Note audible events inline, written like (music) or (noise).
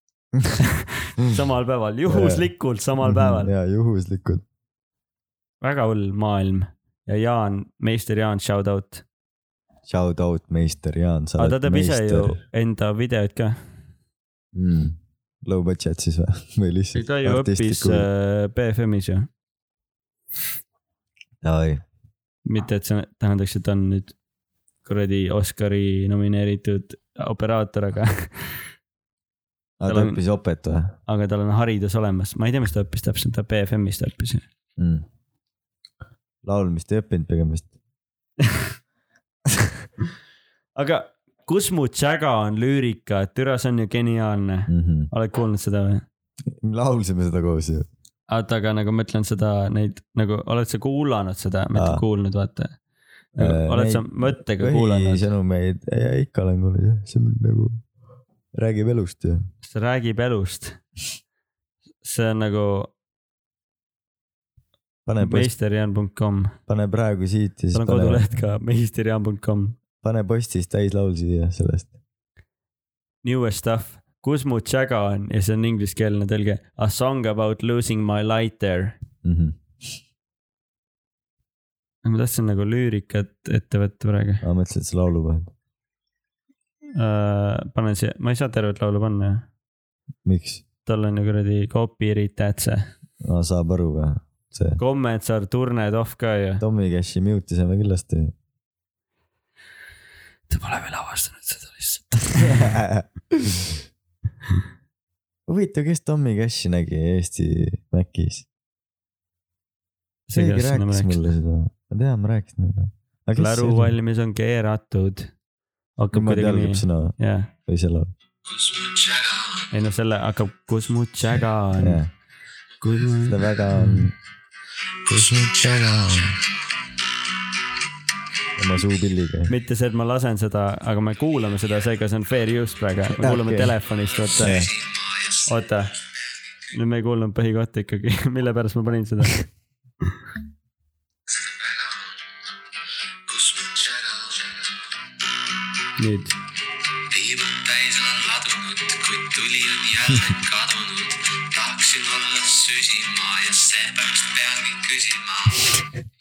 samal päeval , juhuslikult samal Mm. (laughs) päeval . ja juhuslikult , väga hull maailm ja Jaan , meister Jaan , shout out . shout out meister Jaan , sa aga ta oled teeb ise ju meister . enda videoid ka . Mm. Low budget siis või , (laughs) või lihtsalt ? ta ju õppis äh, BFM-is ju , äh, Ai, mitte et see tähendaks , et ta on nüüd kuradi Oscari nomineeritud operaator , aga , aga Tal ta on- õppis opet või aga tal on haridus olemas . ma ei tea , mis ta õppis täpselt , ta BFM-is ta õppis ju . mm. ? Hmm. laulmist ei õppinud pigem vist . aga kus mu tšäga on lüürika , türa , see on ju geniaalne . oled kuulnud seda või ? Hmm. me laulsime seda koos Äh, ju . oota , aga nagu ma ütlen seda , neid nagu , oled sa kuulanud seda , mitte Aa. kuulnud , vaata Äh, nagu, . oled sa neid mõttega kuulanud , põhisõnumeid , ikka olen kuulnud jah , see on nagu , räägib elust ju . see räägib elust . see on nagu pane , meisterjan.com , pane praegu siit ja tal siis on pane , koduleht ka , meisterjan.com . pane postis täis laulsi ja sellest . Newest stuff , kus mu tšäga on ja see on ingliskeelne tõlge . A song about losing my light there . ma ma tahtsin nagu lüürikat ette võtta praegu . mõtlesin , et sa laulu paned . Äh, panen siia , ma ei saa tervet laulu panna ju . miks ? tal on ju kuradi copyright ätse . saab aru või ? see Kommentsaar , Turned off ka ju . Tommy Cashi mute isime kindlasti . ta pole veel avastanud seda lihtsalt . (laughs) huvitav , kes Tommy Cashi nägi Eesti Macis ? keegi rääkis nagu mulle seda , ma tean , ma rääkisin seda . klaru . valmis on keeratud . hakkab niimoodi kuidagi algab nii , sõna jah . või see laul ? ei no selle hakkab , kus mu tšäga on . jah , seda väga on . kus mu tšaga on ? oma suupilliga . mitte see , et ma lasen seda , aga me kuulame seda , seega see on fair use praegu . me kuulame Okei. telefonist , oota , oota . nüüd me ei kuulnud põhikohta ikkagi , (laughs) mille pärast ma panin seda . kus mu tšära on , nüüd tiibud täis on ladunud , kuid tuli on jälle kadunud . tahaksin olla süsima ja seepärast peangi küsima .